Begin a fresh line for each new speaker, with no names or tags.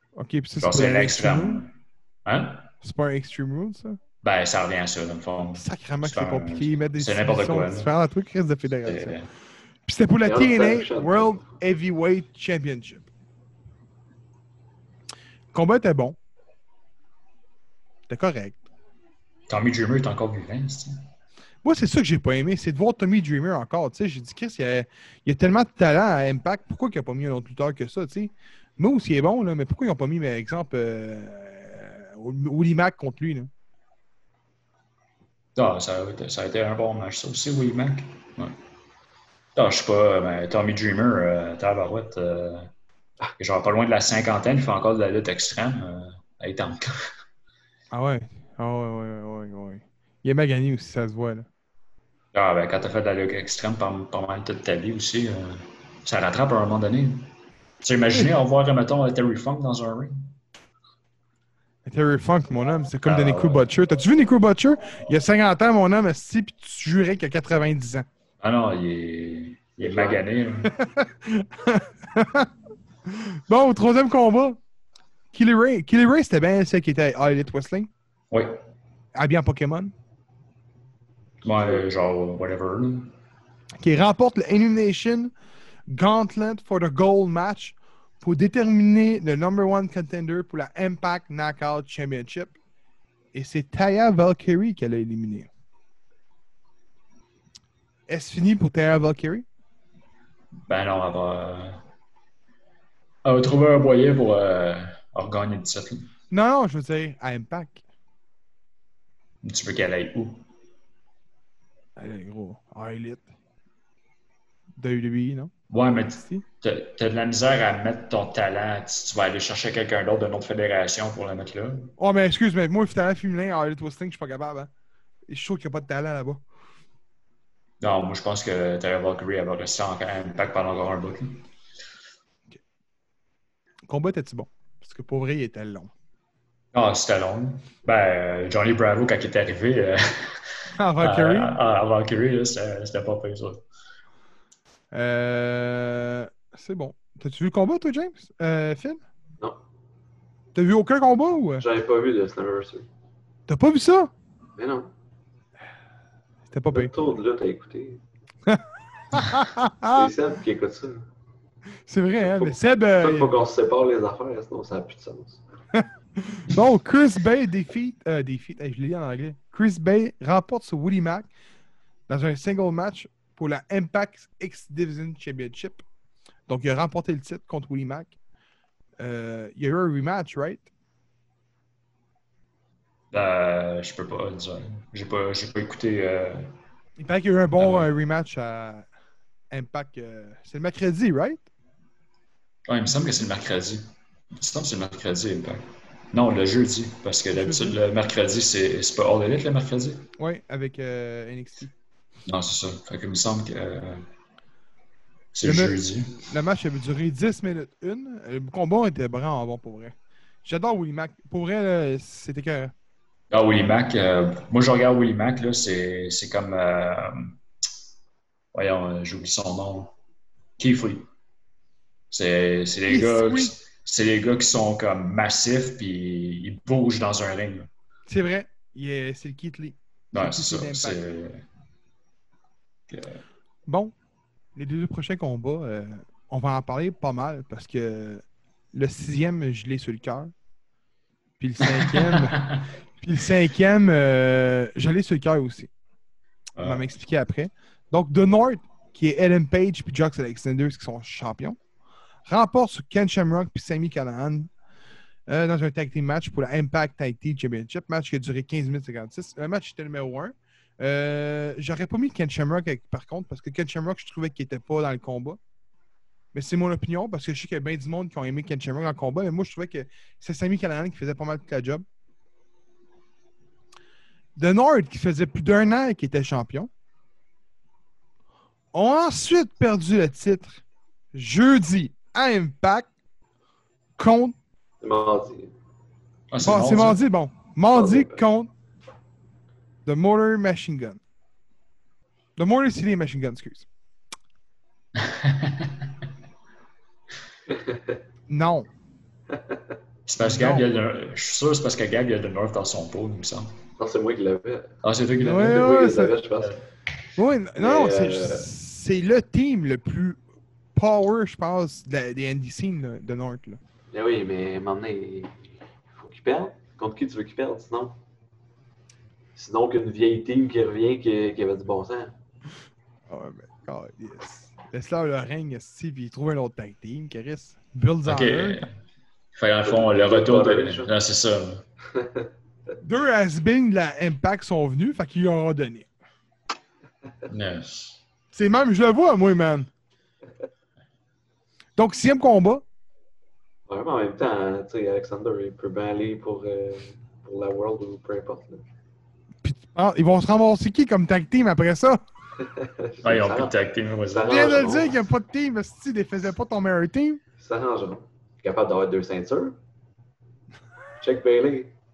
Ok, puis ça, c'est
Genre,
pas
c'est
un Extreme Rule?
l'extrême. Hein?
C'est pas un Extreme Rule, ça?
Ben, ça revient à ça, dans le fond.
Sacrement que
C'est
c'est
un-
compliqué. Ils mettent des
c'est n'importe
situations
quoi, là.
différentes. Un truc risque de fédération.
Euh,
Puis c'était pour la
Et
TNA
Unsanctioned.
World Heavyweight Championship. Le combat était bon. C'était correct.
Tommy Dreamer est encore vivant, c'est
Moi, c'est ça que j'ai pas aimé, c'est de voir Tommy Dreamer encore. Tu sais, j'ai dit, Chris, il y a, il y a tellement de talent à Impact, pourquoi il a pas mis un autre lutteur que ça, tu sais? Moose, il est bon, là, mais pourquoi ils n'ont pas mis, par exemple, euh, Willie Mack contre lui, là?
Non, Ah, ça, a été- ça a été un bon match, ça aussi, oui, Mac. Ouais. Non, je sais pas, mais Tommy Dreamer, euh, tabarouette, euh, genre pas loin de la cinquantaine, il fait encore de la lutte extrême. Euh, elle est en-
Ah ouais? Ah ouais, ouais, ouais, ouais, ouais. Il est magané aussi, ça se voit, là.
Ah, ben, quand t'as fait de la lutte extrême pendant pas mal toute ta vie aussi, euh, ça rattrape à un moment donné. Tu imaginé en voir, mettons, euh, Terry Funk dans un ring?
Terry Funk, mon homme, c'est comme
Ah,
de Nico
ouais.
Butcher. T'as-tu vu Nico Butcher? Il a 50 ans, mon homme, si, puis tu jurais qu'il a 90 ans.
Ah non, il est, il est magané. là.
Bon, au troisième combat. Killy Ray. Killy Ray, c'était bien celle qui était à Elite Wrestling,
Oui,
habillée en Pokémon.
Ouais, euh, genre, whatever. là.
qui remporte le Illumination Gauntlet for the Gold Match pour déterminer le number one contender pour la Impact Knockout Championship. Et c'est Taya Valkyrie qu'elle a éliminée. Est-ce fini pour Taya Valkyrie?
Ben non, elle va. Elle va trouver un moyen pour euh, regagner le titre. là.
Non, non, je veux dire à Impact.
Tu veux qu'elle aille où?
Elle est gros. en Elite. WWE, E, non?
Ouais, mais t-
Si.
t'as t'as de la misère à mettre ton talent. Si tu vas aller chercher quelqu'un d'autre d'une autre fédération pour le mettre là.
Oh, mais excuse, mais moi, le talent féminin en Elite Wrestling, je suis pas capable. Hein? Je suis sûr qu'il n'y a pas de talent là-bas.
Non, moi je pense que Terry Valkyrie elle va rester en impact pendant encore un bout. là.
Le combat était-tu bon? Parce que pour vrai, il était long.
Ah, c'était long. Ben, euh, Johnny Bravo, quand il est arrivé euh,
Ah,
à,
Valkyrie?
à- à Valkyrie, là, c'était c'était pas pire ça.
Euh, c'est bon. T'as-tu vu le combat, toi, James? Euh, Phil?
Non.
T'as vu aucun combat ou. euh,
J'avais pas vu de Slammiversary.
T'as pas vu ça?
Mais non.
C'était pas
Le
pire.
tour de lutte à écouter. C'est Seb qui écoute ça.
c'est vrai, hein? Mais Seb. euh,
Il faut qu'on se sépare les affaires, sinon ça n'a plus de sens.
bon, Chris Bay défie. Euh, défie. hey, je l'ai dit en anglais. Chris Bay remporte sur Willie Mack dans un single match pour la Impact X Division Championship. Donc, il a remporté le titre contre Willie Mack. Euh, il y a eu un rematch, right?
Euh, je peux pas le dire. J'ai pas, j'ai pas écouté. euh,
Il paraît qu'il y a eu un bon
Ah ouais.
euh, rematch à Impact. euh, c'est le mercredi, right?
Ouais, il me semble que c'est le mercredi. Il me semble que c'est le mercredi, Impact. Non, le jeudi, parce que d'habitude, le mercredi, c'est c'est pas All Elite le mercredi.
Oui, avec euh, NXT.
Non, c'est ça. Fait que il me semble que euh, c'est
Le
le
mer-
jeudi.
Le match avait duré 10 minutes une. Le combat était vraiment bon pour vrai. J'adore Willie Mack. Pour vrai, là, c'était que.
Ah, Willy Mac, moi je regarde Willy Mac, là, c'est c'est comme. euh, voyons, euh, j'oublie son nom. Keith Lee. C'est c'est les,
Keith
gars qui-
Lee.
c'est les gars qui sont comme massifs, puis ils bougent dans un ring. là.
C'est vrai. il est- C'est le Keith Lee.
Non,
C'est
c'est ça.
Keith Lee
c'est-
Bon. les deux prochains combats, euh, on va en parler pas mal parce que le sixième, je l'ai sur le cœur. Puis le cinquième, puis le cinquième, euh, je l'ai sur le cœur aussi. On va
Ah.
m'expliquer après. Donc, The North, qui est Ellen Page puis Jax Alexander, qui sont champions, remporte sur Ken Shamrock puis Sammy Callahan euh, dans un tag team match pour la Impact Tag Team Championship, match qui a duré 15 minutes 56. Le match était numéro 1. J'aurais pas mis Ken Shamrock avec- par contre, parce que Ken Shamrock, je trouvais qu'il était pas dans le combat. Mais c'est mon opinion, parce que je sais qu'il y a bien du monde qui ont aimé Ken Shamrock dans le combat, mais moi, je trouvais que c'est Sammy Callahan qui faisait pas mal toute la job. The North, qui faisait plus d'un an et qui était champion, ont ensuite perdu le titre jeudi à Impact contre.
C'est mardi.
Ah,
Bon,
bon,
c'est
ça.
mardi, bon. Mardi
Mardi, ouais.
contre The Motor Machine Gun. The Motor City Machine Gun, excuse. non.
C'est parce que Gab,
Non.
il y a le- je suis sûr que c'est parce que Gab, il y a le North dans son pot, il me semble.
Non, c'est moi qui l'avais.
Ah, c'est toi qui l'as
Ouais,
C'est
fait?
moi
ouais,
qui
ça-
l'avais, je pense.
Oui, non, non,
Mais,
c'est-
euh,
c'est le team le plus power, je pense, de la- des NDC là, de North. là.
Mais oui, mais maintenant, il faut qu'il perde. Contre qui tu veux qu'il perde, sinon? Sinon qu'une vieille team qui revient qui, qui avait du bon sens.
Ah ouais, mais God, yes. Laisse-leur le règne, si, puis ils trouvent un autre tag team, Chris. Builds en
Ok.
un.
Fait dans le fond, le retour de. Non, c'est ça.
Deux has-beens de la Impact sont venus, fait qu'ils leur ont donné.
Non.
C'est même, je le vois, moi, man. Donc, sixième combat.
Ouais, mais en même temps, hein, tu sais, Alexander, il peut bien aller pour, euh, pour la World ou peu importe. là.
Puis, tu penses- Ah, ils vont se rembourser qui comme tag team après ça?
Ah, ils ont
Ça
plus de
va.
tag team, ouais,
Ça
ça.
va.
Viens de
Ah,
le
bon.
dire qu'il n'y a pas de team, si tu ne faisais pas ton meilleur team.
Ça s'arrangeront. Capable d'avoir deux ceintures. Check Bailey.